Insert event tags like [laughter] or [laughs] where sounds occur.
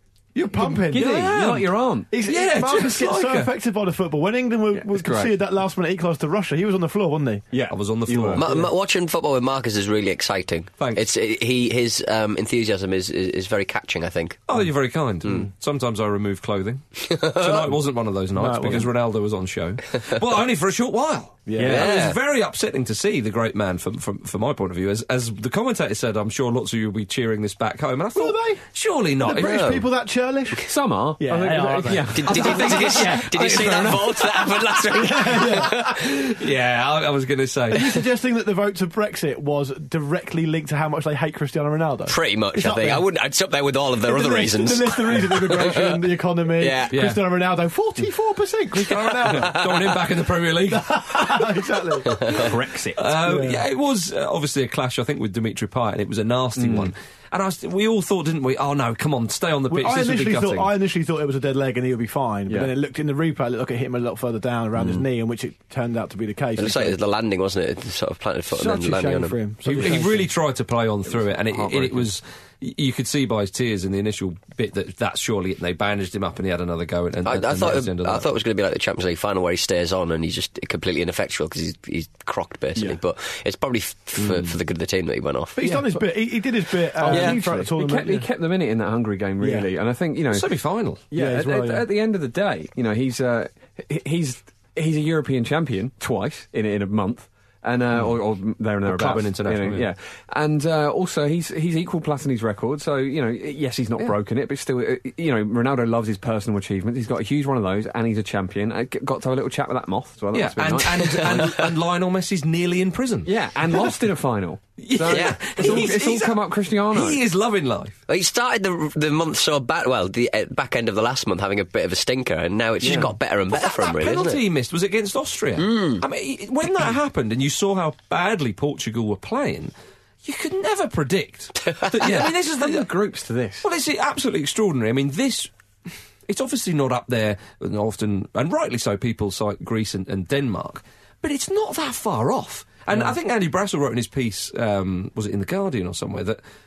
You're pumping. Giddy. Yeah. You're like your aunt. He's, Yeah, yeah, Marcus just gets like so her. affected by the football. When England were, it's was great. conceded that last minute E-class to Russia, he was on the floor, wasn't he? Yeah, I was on the you floor. were. Ma- ma- watching football with Marcus is really exciting. Thanks. It's it, he his um, enthusiasm is, is is very catching. I think. Hmm. Oh, you're very kind. Sometimes I remove [laughs] clothing. Tonight wasn't one of those nights it because Ronaldo was on show. well, only for a short [laughs] while. Yeah. It was very upsetting to see the great man from, from, from my point of view. As, as the commentator said, I'm sure lots of you will be cheering this back home. And I thought, they? surely not. The If- British people that cheer [laughs] Scottish? Some are. Yeah, I think- they are, aren't they? yeah. [laughs] Did, did, you, did, you, did you see that vote that happened last [laughs] [laughs] week? yeah, I, I was going to Are you say. suggesting that the vote to Brexit was directly linked to how much they hate Cristiano Ronaldo? Pretty much, It's I up think. there. I wouldn't. I'd stop there with all of their The other list- reasons. The list of reasons: immigration, the economy, Yeah. Yeah. Cristiano Ronaldo, forty-four percent. Cristiano [laughs] Ronaldo. [laughs] Don't want him back in the Premier League. exactly. Brexit. Um, Yeah. yeah. it was uh, obviously a clash, I think, with Dimitri Payet, and it was a Mm. nasty one. And I was, we all thought, didn't we? Oh no, come on, stay on the pitch. I this would be initially thought gutting. I initially thought it was a dead leg and he would be fine, but Yeah. then it looked in the replay. It looked like it hit him a lot further down around his knee, in which it turned out to be the case. It looks like the landing, wasn't it? It Sort of planted foot and such then a landing on shame him. for him. Such He, a he shame. really tried to play on through it, and it, it, it heartbreaking. was you could see by his tears in the initial bit that that's surely it. And they bandaged him up, and he had another go. And, and, I, and I that thought was the end it, of I that. thought it was going to be like the Champions League final where he stays on and he's just completely ineffectual because he's he's crocked basically. Yeah. But it's probably f- for, Mm. for the good of the team that he went off. But he's done his bit. He, he did his bit uh, yeah. throughout the he, tournament. kept, Oh, he kept them in it in that Hungary game, really. Yeah. And I think, you know. semi-final. yeah, Yeah, as at, well, at- yeah. at the end of the day, you know, he's uh, he- he's he's a European champion twice in in a month. And uh, or, or there and thereabouts, Hmm. club and international, you know, yeah. yeah. And uh, also, he's he's equal Platini's record. So you know, yes, he's not broken it, but still, uh, you know, Ronaldo loves his personal achievements. He's got a huge one of those, and he's a champion. I g- got to have a little chat with that moth as well. That Yeah, must have and, been nice. and, and, and Lionel Messi's nearly in prison. [laughs] yeah, and lost in [laughs] a final. So Yeah. it's all, He's- it's all he's- come up Cristiano. He is loving life. He started the the month so bad, well, the uh, back end of the last month having a bit of a stinker, and now it's just got better and better That, for him, that really. penalty Isn't he it? missed was against Austria. I mean, he- when that happened, and you saw how badly Portugal were playing, you could never predict. that- I mean, this is There's the groups to this. Well, it's absolutely extraordinary. I mean, this. It's obviously not up there, and often, and rightly so, people cite Greece and, and Denmark, but it's not that far off. And I think Andy Brassel wrote in his piece, um, was it in The Guardian or somewhere, that